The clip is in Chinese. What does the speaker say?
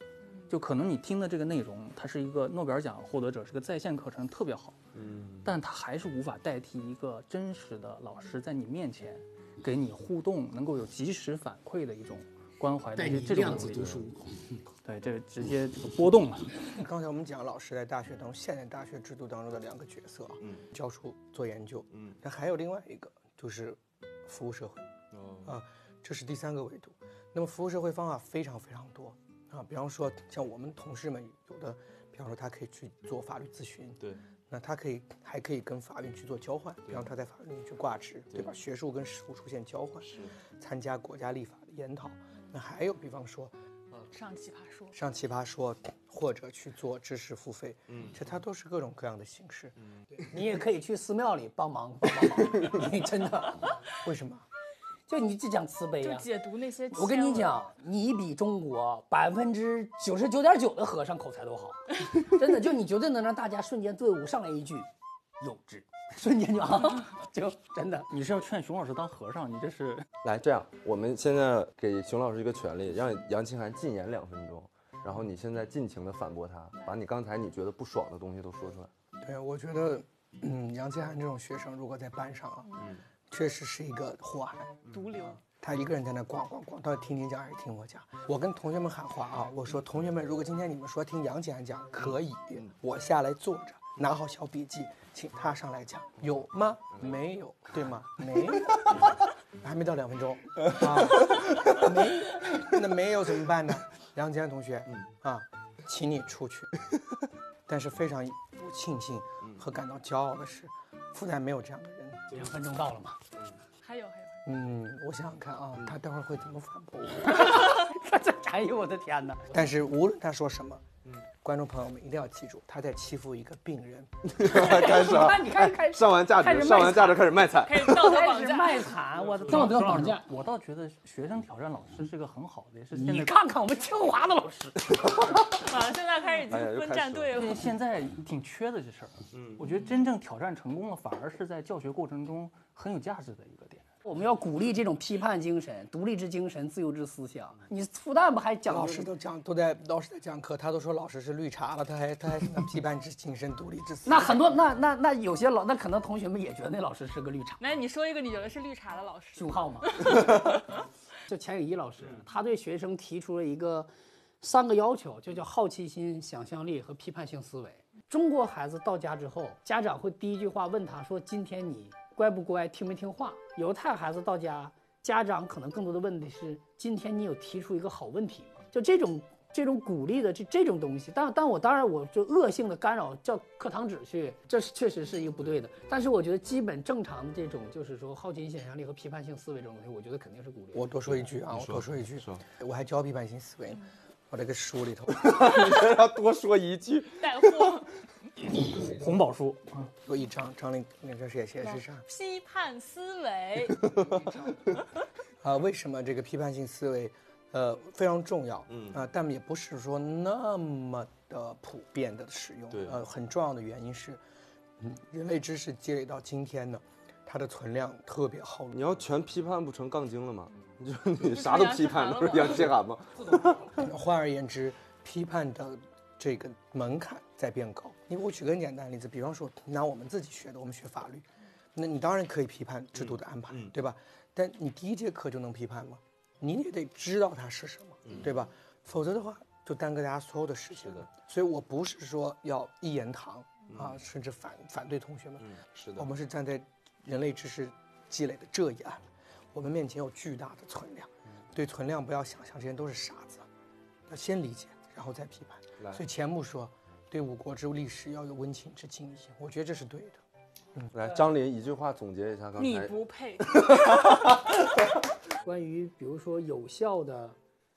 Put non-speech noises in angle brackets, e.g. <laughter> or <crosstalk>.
就可能你听的这个内容，它是一个诺贝尔奖获得者，是个在线课程特别好，嗯但它还是无法代替一个真实的老师在你面前给你互动，能够有及时反馈的一种关怀的带这你这种量能子力读书，对，这直接这个波动了。刚才我们讲老师在大学当中现代大学制度当中的两个角色，嗯嗯，教书做研究，嗯那还有另外一个就是服务社会，哦啊，这是第三个维度。那么服务社会方法非常非常多啊，比方说像我们同事们有的，比方说他可以去做法律咨询，对，那他可以还可以跟法律去做交换，比方他在法律去挂职，对吧？学术跟实务出现交换，是参加国家立法的研讨。那还有比方说上奇葩说，上奇葩说，或者去做知识付费，嗯这它都是各种各样的形式。你也可以去寺庙里帮忙帮帮忙， <laughs> 你真的，为什么？就你就讲慈悲啊就哎呀、解读那些。我跟你，讲，你比中国百分之九十九点九的和尚口才都好，真的，就你绝对能让大家瞬间队伍上来一句“有志”，瞬间就啊，就真的。 <laughs> 你是要劝熊老师当和尚？你这是来这样，我们现在给熊老师一个权利，让杨清涵禁言两分钟，然后你现在尽情的反驳他，把你刚才你觉得不爽的东西都说出来。对，我觉得，嗯，杨奇涵这种学生如果在班上啊，嗯确实是一个祸害。毒瘤。嗯他一个人在那逛逛逛，到底听你讲还是听我讲？我跟同学们喊话啊，我说同学们，如果今天你们说听杨姐讲可以，我下来坐着，拿好小笔记，请他上来讲，有吗？没有，对吗？没有， <laughs> 还没到两分钟啊，没，那没有怎么办呢？杨杰同学，啊，请你出去。但是非常庆幸和感到骄傲的是，复旦没有这样的人。两分钟到了嘛？还有还有，嗯，我想想看啊，他待会儿会怎么反驳我？哎呦我的天哪！但是无论他说什么，观众朋友们一定要记住，他在欺负一个病人。开始啊，你看，开始上完价开始值，卖上完价值开始卖惨。开始道德开绑始架。卖 <laughs> 惨， <laughs> 我的道德绑架。我倒觉得学生挑战老师是个很好的，也是现你在看看我们清华的老师，啊，现在开始已哎呀又经分开战始队了。对现在挺缺的这事儿。嗯，我觉得真正挑战成功了，反而是在教学过程中很有价值的一个点。我们要鼓励这种批判精神、独立之精神、自由之思想。你复旦不还讲老师都讲都在老师在讲课，他都说老师是绿茶了，他还他还是那批判之精神、独立之思。那很多那那那有些老那可能同学们也觉得那老师是个绿茶来，你说一个你觉得是绿茶的老师，熊浩嘛。就钱雨一老师，他对学生提出了一个三个要求，就叫好奇心、想象力和批判性思维。中国孩子到家之后，家长会第一句话问他说：“今天你乖不乖，听没听话？”犹太孩子到家，家长可能更多的问的是：“今天你有提出一个好问题吗？”就这种这种鼓励的这这种东西，但但我当然我就恶性的干扰叫课堂秩序，这是确实是一个不对的。但是我觉得基本正常的这种就是说好奇心、想象力和批判性思维这种东西，我觉得肯定是鼓励的。我多说一句啊，我多说一句，我还教批判性思维呢，我这个书 <laughs> 里头， <laughs> 要多说一句，带货红宝书，有一章，章里那这写写是啥？批判思维，啊，为什么这个批判性思维，呃，非常重要？嗯啊，但也不是说那么的普遍的使用。对呃，很重要的原因是，嗯，人类知识积累到今天呢，它的存量特别厚。你要全批判不成杠精了吗？你就你啥都批判，都是杨清涵吗？换而言之，批判的这个门槛在变高。因为我举个简单的例子，比方说拿我们自己学的，我们学法律，那你当然可以批判制度的安排，对吧？但你第一节课就能批判吗？你也得知道它是什么，对吧？否则的话，就耽搁大家所有的事情。所以我不是说要一言堂，啊，甚至反反对同学们。嗯，是我的，们是站在人类知识积累的这一岸，我们面前有巨大的存量，嗯对存量不要想象这些人都是傻子，要先理解，然后再批来判。所以钱穆说，对五国之历史要有温情之敬意，我觉得这是对的。来张琳一句话总结一 <laughs> 下刚你才，不 <laughs> 配。关于比如说有效的